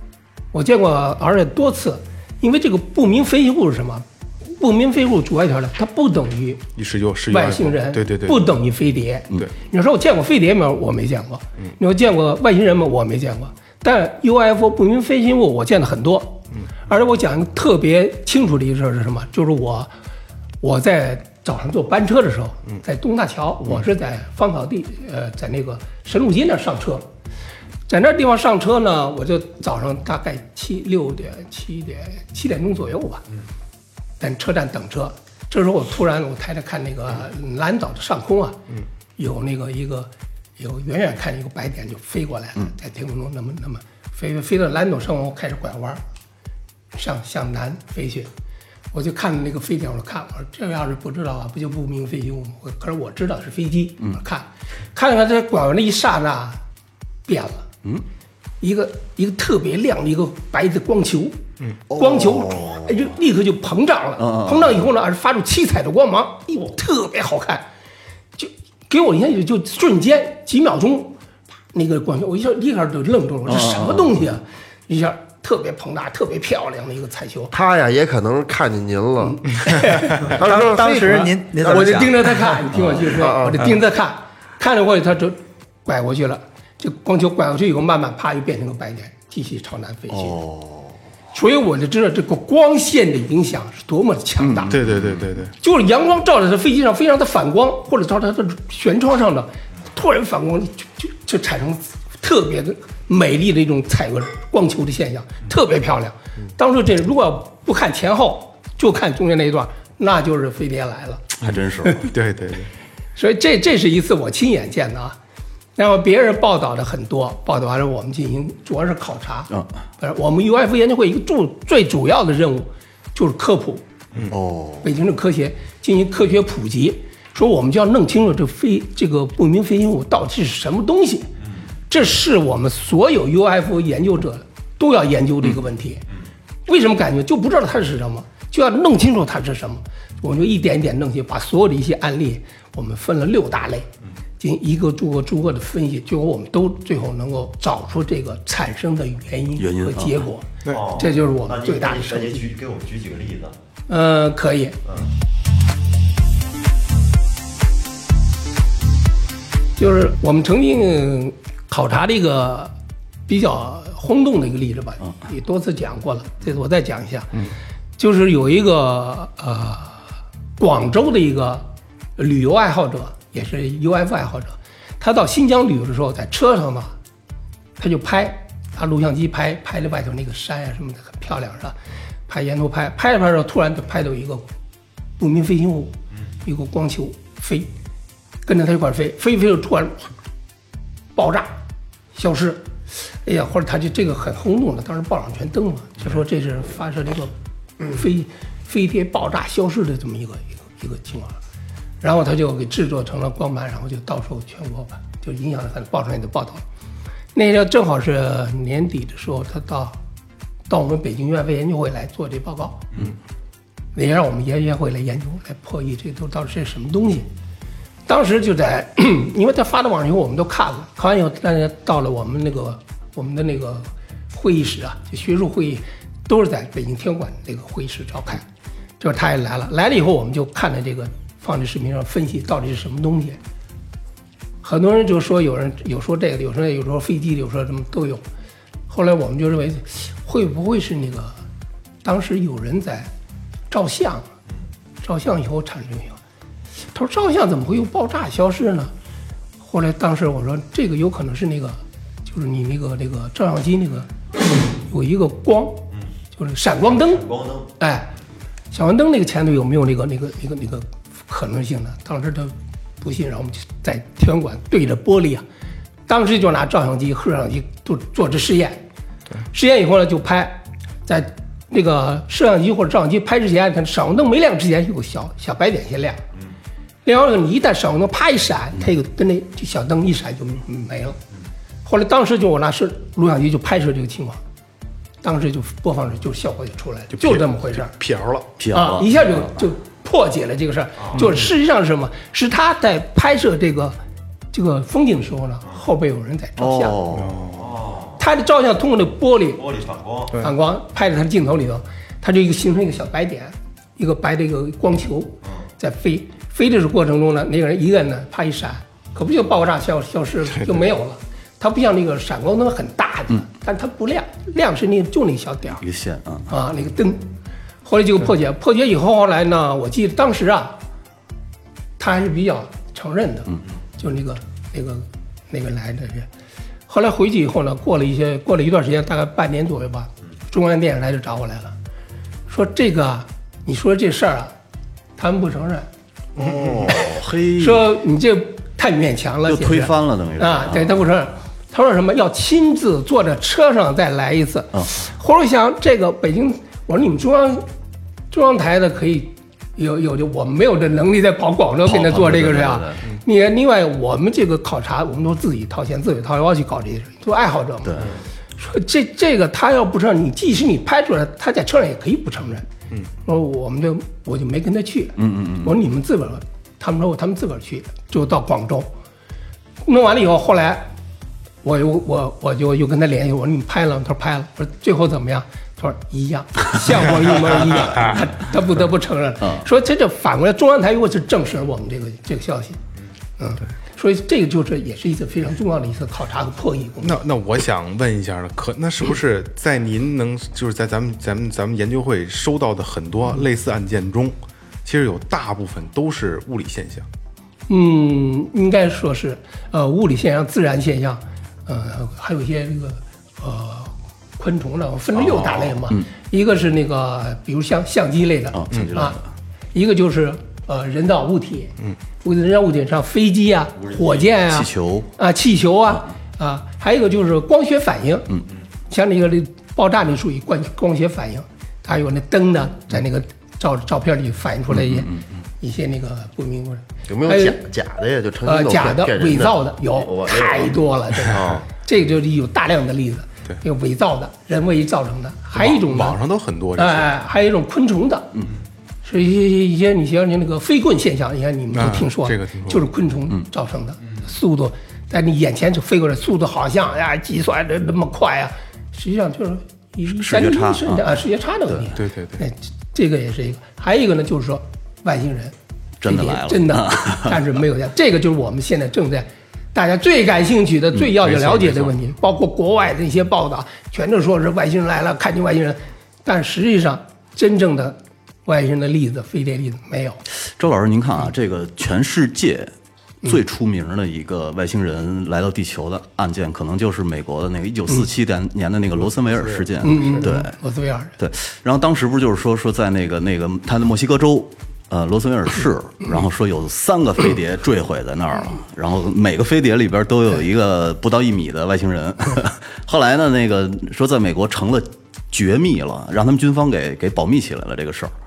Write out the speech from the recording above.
我见过，而且多次，因为这个不明飞行物是什么？不明飞行物主要一条呢，它不等于一十九十外星人，对对对，不等于飞碟。对，嗯你说我见过飞碟没有？我没见过。你说见过外星人吗？我没见过。但 UFO 不明飞行物我见的很多，嗯而且我讲一个特别清楚的一个事儿是什么？就是我我在早上坐班车的时候，嗯在东大桥，我是在芳草地，呃，在那个神路街那儿上车，在那地方上车呢，我就早上大概七六点七点七点钟左右吧，在车站等车。这时候我突然我抬头看那个蓝岛的上空啊，有那个一个有远远看一个白点就飞过来了，在天空中那么那么飞飞到蓝岛上空开始拐弯儿，向向南飞去。我就看那个飞点，我看，我说这要是不知道啊，不就不明飞行物吗？我可是我知道是飞机，我看，看了看这拐弯那一刹那，啊变了，嗯，一个一个特别亮的一个白的光球，嗯，光球哎就立刻就膨胀了，膨胀以后呢，发出七彩的光芒，哎呦，特别好看，就给我一下就就瞬间几秒钟，啪那个光球我一下立刻就愣住了，这什么东西啊？一下特别庞大、特别漂亮的一个彩球，他呀，也可能是看见您 了。当时当时您您怎啊我么就想？盯着他看，你听我继续说，我就盯着他看，看着过去，他就拐过去了。这光球拐过去以后，慢慢啪又变成个白点，继续朝南飞去。哦，所以我就知道这个光线的影响是多么的强大。嗯对对对对对，就是阳光照在它飞机上，飞机上它反光，或者照在它的舷窗上的，突然反光，就就就产生特别的美丽的一种彩光光球的现象，特别漂亮。当时这如果要不看前后，就看中间那一段，那就是飞碟来了。还真 是。对对对，所以这这是一次我亲眼见的啊。然后别人报道的很多，报道完了我们进行主要是考察。嗯呃，我们 UFO 研究会一个重最主要的任务就是科普，哦，北京的科学进行科学普及，说我们就要弄清楚这飞这个不明飞行物到底是什么东西，这是我们所有 UFO 研究者都要研究的一个问题。为什么感觉就不知道它是什么，就要弄清楚它是什么？我们就一点一点弄清，把所有的一些案例，我们分了六大类，进行一个逐个逐个的分析，最后我们都最后能够找出这个产生的原原因因和结果。哦这就是我们那你最大的那你成那你绩。举给我们举几个例子。呃，可以。就是我们曾经考察的一个比较轰动的一个例子吧，也多次讲过了，这次我再讲一下。就是有一个呃广州的一个旅游爱好者，也是 UFO 爱好者，他到新疆旅游的时候，在车上呢，他就拍，他录像机拍拍了外头那个山啊什么的，很漂亮是吧？拍沿途拍，拍着拍着突然就拍到一个不明飞行物，一个光球飞，跟着他一块儿飞，飞飞就突然爆炸，消失。哎呀，后来他就这个很轰动了，当时报上全登了，就说这是发射这个飞飞碟爆炸消失的这么一个一个一个情况。然后他就给制作成了光盘，然后就到处全国版，就影响了很报上也都报道了。那个正好是年底的时候，他到到我们北京院卫研究会来做这报告，嗯，也让我们研研会来研究来破译这都到底是什么东西。当时就在， 因为他发到网上以后，我们都看了，看完以后，大家到了我们那个我们的那个会议室啊，就学术会议，都是在北京天文馆那个会议室召开。这他也来了，来了以后，我们就看了这个放在视频上分析到底是什么东西。很多人就说有人有说这个的，有说有说飞机的，有说什么都有。后来我们就认为，会不会是那个当时有人在照相，照相以后产生影响？他说照相怎么会用爆炸消失呢？后来当时我说这个有可能是那个，就是你那个那个照相机那个有一个光，就是闪光灯，光灯哎，小黄灯那个前头有没有那个那个那个那个可能性呢？当时他不信，然后我们就在天文馆对着玻璃啊，当时就拿照相机、摄像机做做这试验。试验以后呢，就拍，在那个摄像机或者照相机拍之前，它闪光灯没亮之前有个小小白点先亮，亮完了你一旦闪光灯啪一闪，它有个跟那就小灯一闪就没了。后来当时就我拿摄录像机就拍摄这个情况，当时就播放着就效果就出来了，就撇这么回事儿。撇儿了，撇啊了，，啊一下就就破解了这个事儿。就是事实上是什么？是他在啊拍摄这个这个风景的时候呢，后边有人在照相，哦，它的照相通过那玻璃玻璃反光，反光拍在它的镜头里头，它就一个形成一个小白点，一个白的一个光球在飞。飞的过程中呢，那个人一摁呢，啪一闪，可不就爆炸消消失了就没有了。它不像那个闪光灯很大的，但它不亮，亮是那就那小点儿一个线啊，啊，那个灯。后来这个破解，破解以后，后来呢，我记得当时啊，他还是比较承认的，嗯就是那个那个那个来的人。后来回去以后呢，过了一些过了一段时间，大概半年左右吧，嗯中央电视台就找我来了，说这个啊，你说这事儿啊，他们不承认，嘿，说你这太勉强了，又嗯姐推姐翻了等于是啊，对，他不承认。他说什么要亲自坐在车上再来一次。后来我想，这个北京，我说你们中央中央台的可以有有这，我们没有这能力再跑广州给他做这个事啊对对对。你另外我们这个考察，我们都自己掏钱自己掏腰去搞这些事，做爱好者嘛。对。说这这个他要不承认，你即使你拍出来，他在车上也可以不承认。嗯，说我们就我就没跟他去。嗯嗯嗯，我说你们自个儿，他们说他们自个儿去的，就到广州。弄完了以后，后来我又我我就又跟他联系，我说你拍了吗？他说拍了。我说最后怎么样？他说一样，像我一模一样，他他不得不承认。说这这反过来，中央台又是证实了我们这个这个消息，嗯，所以这个就是也是一次非常重要的一次考察和破译工作。那那我想问一下了，可那是不是在您能就是在咱们咱们咱们研究会收到的很多类似案件中，其实有大部分都是物理现象，嗯，应该说是呃物理现象、自然现象，呃，还有一些这个呃昆虫呢，分成六大类嘛。一个是那个比如像相机类的、嗯哦相机类的啊，一个就是呃人造物体，嗯，人造物体上飞机啊、火箭啊、气球嗯啊、气球啊啊，还有一个就是光学反应，嗯，像那个那爆炸那属于光光学反应，它有那灯呢在那个照照片里反映出来一些、嗯一些那个不明物。有没还有假假的呀？就成哎呃心给我假骗的骗、人伪造的哦的有我太多了，这个这个就是有大量的例子，有伪造的，人为造成的，还有一种呢网上都很多这哎些。哎，还有一种昆虫的，嗯，是一些一些你像那个飞棍现象，你看你们都啊听说了，这个听说就是昆虫造成的，速度在你眼前就飞过来，速度好像哎呀计算的那么快啊，实际上就是一视觉差是啊，视觉差的问题啊，对对对哎，这这个也是一个，还有一个呢，就是说外星人真的这些来了 真的，但是没有像这个就是我们现在正在。大家最感兴趣的、嗯最要去了解的问题，包括国外的一些报道，全都说是外星人来了，看见外星人，但实际上真正的外星人的例子、飞碟例子没有。周老师，您看啊，这个全世界嗯最出名的一个外星人来到地球的案件，可能就是美国的那个一九四七年年的那个罗森维尔事件。嗯嗯，对罗斯威尔，对。然后当时不是就是说说在那个那个他的墨西哥州。呃，罗森维尔市，嗯然后说有三个飞碟坠毁在那儿了，然后每个飞碟里边都有一个不到一米的外星人。 后来呢，那个说在美国成了绝密了，让他们军方给给保密起来了这个事儿。